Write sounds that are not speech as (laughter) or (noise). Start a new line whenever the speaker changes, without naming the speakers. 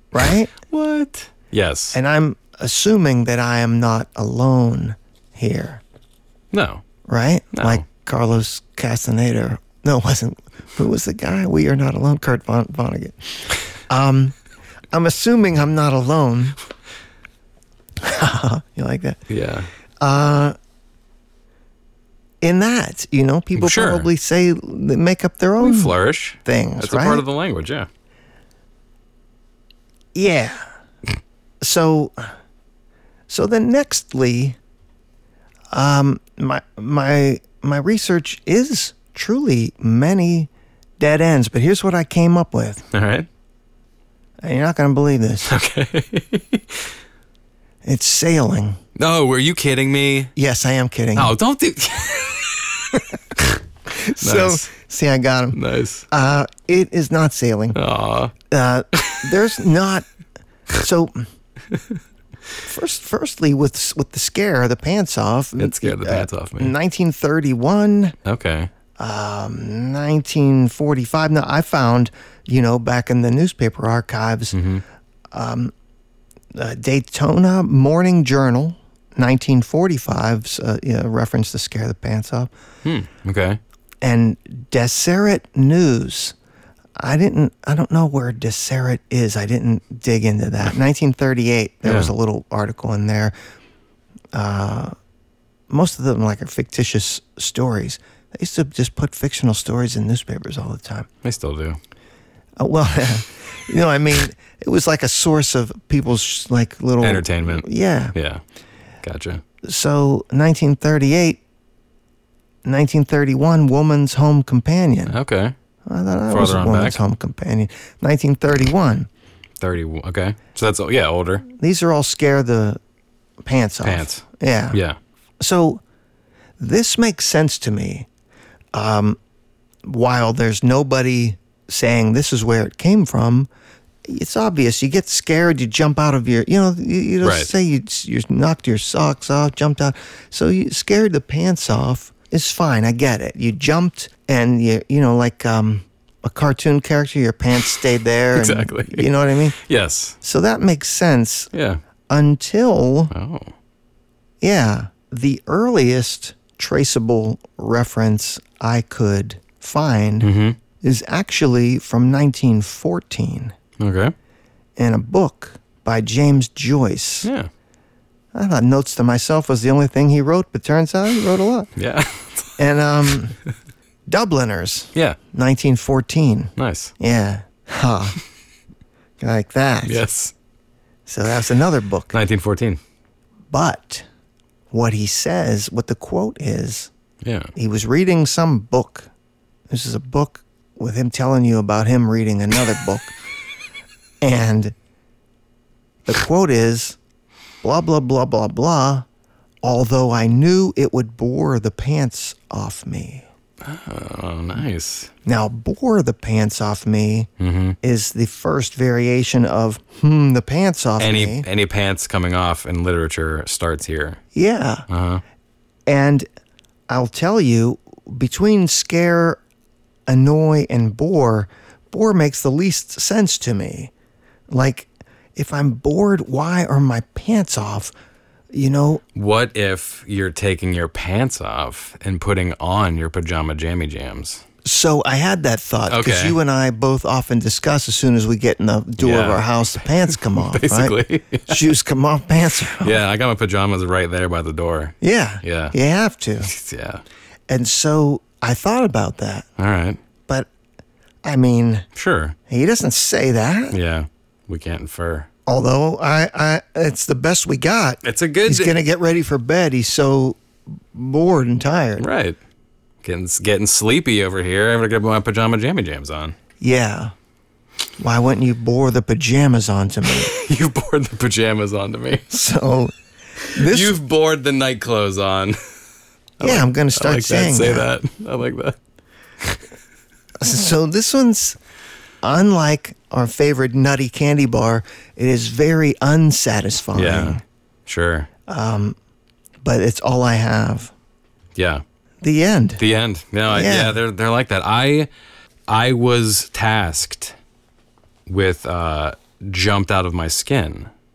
right?
What? Yes.
And I'm assuming that I am not alone here,
no.
right?
No.
Like Carlos Castaneda. No, it wasn't. Who was the guy? We are not alone. Kurt Von- Vonnegut. Um, I'm assuming I'm not alone. (laughs) you like that?
Yeah.
in that. You know, people
Sure.
probably say they make up their own
We flourish.
Hmm. things,
That's
right?
a part of the language. Yeah.
yeah. So, so then nextly, um, my my my research is truly many dead ends. But here's what I came up with,
All right.
and you're not going to believe this.
(laughs) Okay.
It's sailing.
no, were you kidding me?
Yes, I am kidding.
No, don't do.
(laughs)
(laughs)
so
nice.
see, I got him.
nice.
Uh, it is not sailing.
Aw.
uh, there's not so first firstly with s- with the scare the pants off uh,
It scared the pants off me.
1931
Okay.
1945 um, now i found you know back in the newspaper archives um, uh, daytona morning journal 1945's uh, you know, reference to scare the pants off
Okay.
and Deseret News. I didn't. I don't know where Deseret is. I didn't dig into
(laughs)
that. 1938. There was a
Yeah.
little article in there. Uh, most of them like are fictitious stories. They used to just put fictional stories in newspapers all the time.
They still do.
Uh, well, (laughs) you know, I mean, it was like a source of people's like little
Entertainment.
Yeah.
Yeah. Gotcha.
So 1938, 1931, Woman's Home Companion.
Okay.
I thought I
Farther
was a
on
woman's
back.
home companion. 1931.
30. Okay. So that's, yeah, older.
These are all scare the pants off.
Pants.
Yeah.
Yeah.
So this makes sense to me. Um, while there's nobody saying this is where it came from, it's obvious. You get scared, you jump out of your, you know, you, you don't
Right.
say you, you knocked your socks off, jumped out. So you scared the pants off. It's fine. I get it. You jumped and you, you know, like um, a cartoon character, your pants stayed there. and-
(laughs) Exactly.
you know what I mean?
Yes.
So that makes sense
Yeah.
until.
Oh.
Yeah. The earliest traceable reference I could find is actually from 1914
Okay.
in a book by James Joyce.
Yeah.
I thought notes to myself was the only thing he wrote, but turns out he wrote a lot.
Yeah. (laughs)
And um, Dubliners,
yeah.
1914.
Nice.
Yeah. Huh. like that.
Yes.
So that's another book.
1914.
But what he says, what the quote is,
Yeah.
he was reading some book. This is a book with him telling you about him reading another (laughs) book. and the quote is blah, blah, blah, blah, blah, although I knew it would bore the pants off me.
Oh, nice.
Now, bore the pants off me is the first variation of hmm, the pants off
Any
me.
any pants coming off in literature starts here.
Yeah.
Uh-huh.
And I'll tell you, between scare, annoy, and bore, bore makes the least sense to me. Like, if I'm bored, why are my pants off? You know,
What if you're taking your pants off and putting on your pajama jammy jams?
so I had that thought because
Okay.
you and I both often discuss as soon as we get in the door of
Yeah.
our house, the pants
(laughs)
come off,
Basically.
right? Shoes come off, pants are off.
Yeah, I got my pajamas right there by the door.
Yeah.
Yeah.
You have to.
Yeah.
And so I thought about that,
All right.
but I mean,
Sure.
he doesn't say that.
Yeah. We can't infer.
although I, I it's the best we got.
It's a good
He's gonna get ready for bed. He's so bored and tired.
Right. Getting getting sleepy over here. I'm gonna get my pajama jammy jams on. (laughs)
Yeah. Why wouldn't you bore the pajamas onto me?
(laughs) You poured the pajamas onto me.
so this
(laughs) You've bored the night clothes on. (laughs)
yeah, I'm gonna
I
start
like that.
saying
Say that. I like that.
(laughs) So this one's unlike our favorite nutty candy bar. It is very unsatisfying,
Yeah. Sure.
but it's all I have.
Yeah.
The end.
The end. No, I,
Yeah.
yeah, they're they're like that. I I was tasked with uh jumped out of my skin.